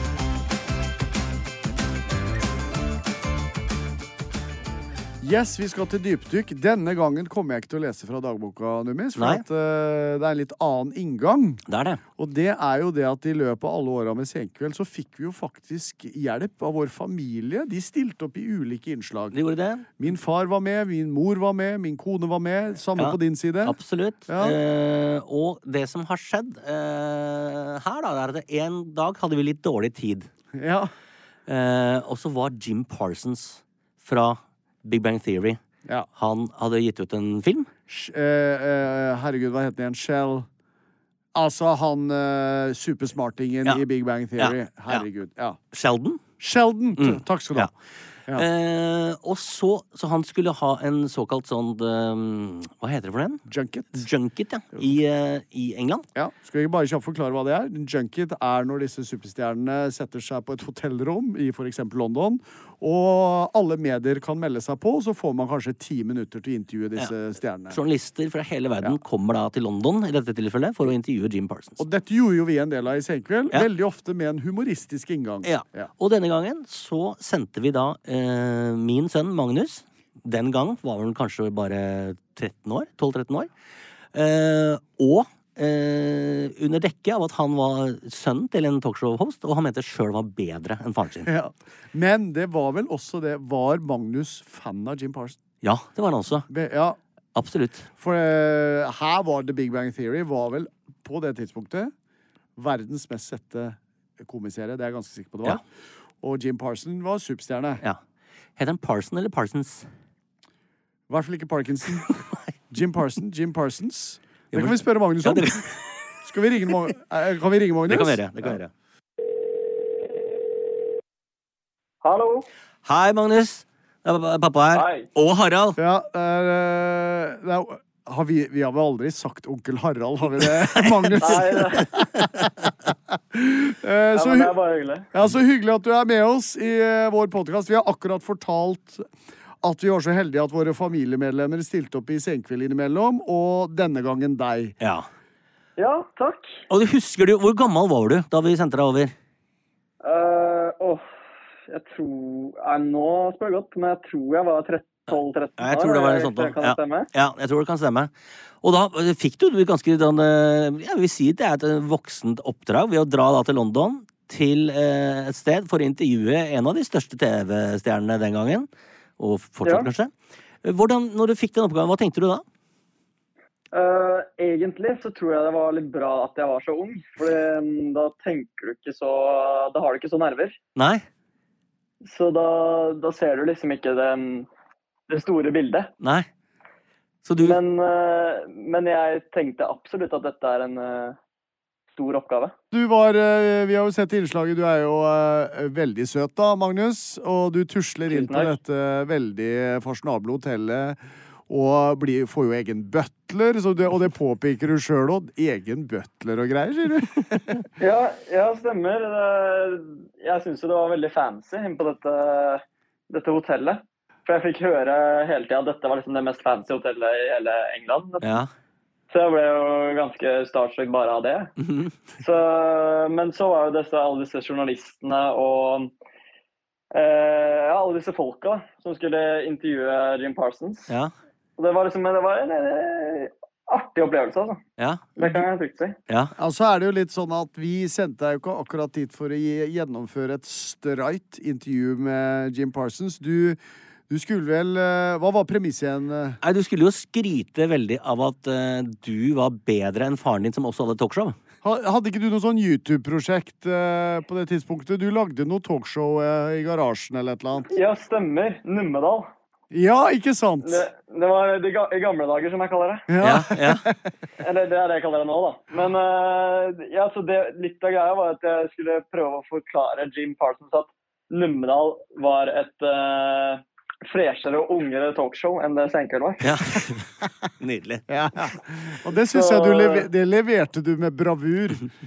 Yes, vi skal til dypdykk. Denne gangen kommer jeg ikke til å lese fra dagboka, Numis, for Nei. at, eh, det er en litt annen inngang. Det er det. Og det er jo det at i løpet av alle åra med Senkveld så fikk vi jo faktisk hjelp av vår familie. De stilte opp i ulike innslag. De gjorde det. Min far var med, min mor var med, min kone var med. Samme Ja, på din side. Absolutt. Ja. Eh, og det som har skjedd eh, her, da, er at en dag hadde vi litt dårlig tid. Ja. Eh, og så var Jim Parsons fra Big Bang Theory ja. Han hadde gitt ut en film. Sh- eh, eh, herregud, hva het den igjen? Shell. Altså han eh, supersmartingen Ja. i Big Bang Theory. Ja. Herregud. Ja. Sheldon. Sheldon! T- Takk skal du ha. Ja. Eh, og så Så han skulle ha en såkalt sånn eh, Hva heter det for den? Junket. Junket, ja. I, eh, i England. Ja. Skal vi bare kjapt forklare hva det er? En Junket er når disse superstjernene setter seg på et hotellrom i f.eks. London, og alle medier kan melde seg på, og så får man kanskje ti minutter til å intervjue disse stjernene. Journalister fra hele verden kommer da til London i dette tilfellet for å intervjue Jim Parsons. Og dette gjorde jo vi en del av i Senkveld, Ja. veldig ofte med en humoristisk inngang. Ja. Ja. Og denne gangen så sendte vi da eh, min sønn Magnus Den gang var han kanskje bare 13 år. 12-13 år. Eh, og eh, under dekke av at han var sønnen til en talkshow-host, og han mente sjøl var bedre enn faren sin. Ja. Men det var vel også det Var Magnus fan av Jim Parsons? Ja, det var han også. Be- Ja, Absolutt. for eh, her var The Big Bang Theory var vel på det tidspunktet verdens mest sette komiserie. Det er jeg ganske sikker på det var. Og Jim Parson var superstjerne. Ja. Heter han Parson eller Parsons? I hvert fall ikke Parkinson. Jim Parson, Jim Parsons. Det kan vi spørre Magnus om. Skal vi ringe Mag eh, kan vi ringe Magnus? Det kan være. Det kan være. Hallo. Hei, Magnus. Det er pappa her. Hei. Og Harald. Ja, det er, eh, det er, har vi, vi har vel aldri sagt onkel Harald, har vi det, Magnus? Nei, det, Eh, ja, så men det hu- er bare hyggelig. Ja, Så hyggelig at du er med oss i eh, vår podkast. Vi har akkurat fortalt at vi var så heldige at våre familiemedlemmer stilte opp i Senkveld innimellom, og denne gangen deg. Ja. Ja, takk. Og du husker du, Hvor gammel var du da vi sendte deg over? Eh, åh, jeg tror Nei, Nå spør jeg godt, men jeg tror jeg var 13 12-13 år. Ja, jeg tror det var hvis sånn det kan stemme. Ja, ja, jeg tror det kan stemme. Og da eh, fikk du et ganske sånn, eh, jeg vil si det er et eh, voksent oppdrag ved å dra da til London, til eh, et sted for å intervjue en av de største TV-stjernene den gangen. Og fortsatt, Ja. kanskje. Eh, Hvordan, når du fikk den oppgaven, hva tenkte du da? Eh, egentlig så tror jeg det var litt bra at jeg var så ung. For eh, da tenker du ikke så Da har du ikke så nerver. Nei? Så da, da ser du liksom ikke det, det store bildet. Nei? Så du Men, eh, men jeg tenkte absolutt at dette er en eh, stor oppgave. Du var, eh, Vi har jo sett innslaget. Du er jo eh, veldig søt, da, Magnus. Og du tusler inn Tusen på takk. dette veldig fasjonable hotellet. Og blir, får jo egen butler, så det, og det påpeker du sjøl òg. Egen butler og greier, sier du. Ja, ja stemmer. Det- Jeg syns jo det var veldig fancy inne på dette, dette hotellet. For jeg fikk høre hele tida at dette var liksom det mest fancy hotellet i hele England. Ja. Så jeg ble jo ganske starstruck bare av det. Mhm. Så, men så var jo disse, alle disse journalistene og eh, ja, alle disse folka da, som skulle intervjue Jim Parsons. Ja. Og det var liksom det var en eh, artig opplevelse, altså. Ja. Det kan jeg trygt si. ja. Ja, så er det jo litt sånn at Vi sendte deg jo ikke akkurat dit for å gi- gjennomføre et streit intervju med Jim Parsons. Du, du skulle vel eh, Hva var premisset igjen? eh? Nei, du skulle jo skryte veldig av at eh, du var bedre enn faren din, som også hadde talkshow. Ha- Hadde ikke du noe sånn YouTube-prosjekt eh, på det tidspunktet? Du lagde noe talkshow eh, i garasjen eller et eller annet. Ja, stemmer. Nummedal. Ja, ikke sant? Det, det var de ga- i gamle dager, som jeg kaller det. Ja, ja. Eller det er det jeg kaller det nå, da. Men eh, ja, så det, litt av greia var at jeg skulle prøve å forklare Jim Parsons at Numedal var et uh, freshere og ungere talkshow enn det Senkveld var. ja. Nydelig. Ja. Og det syns jeg du leve- det leverte du med bravur.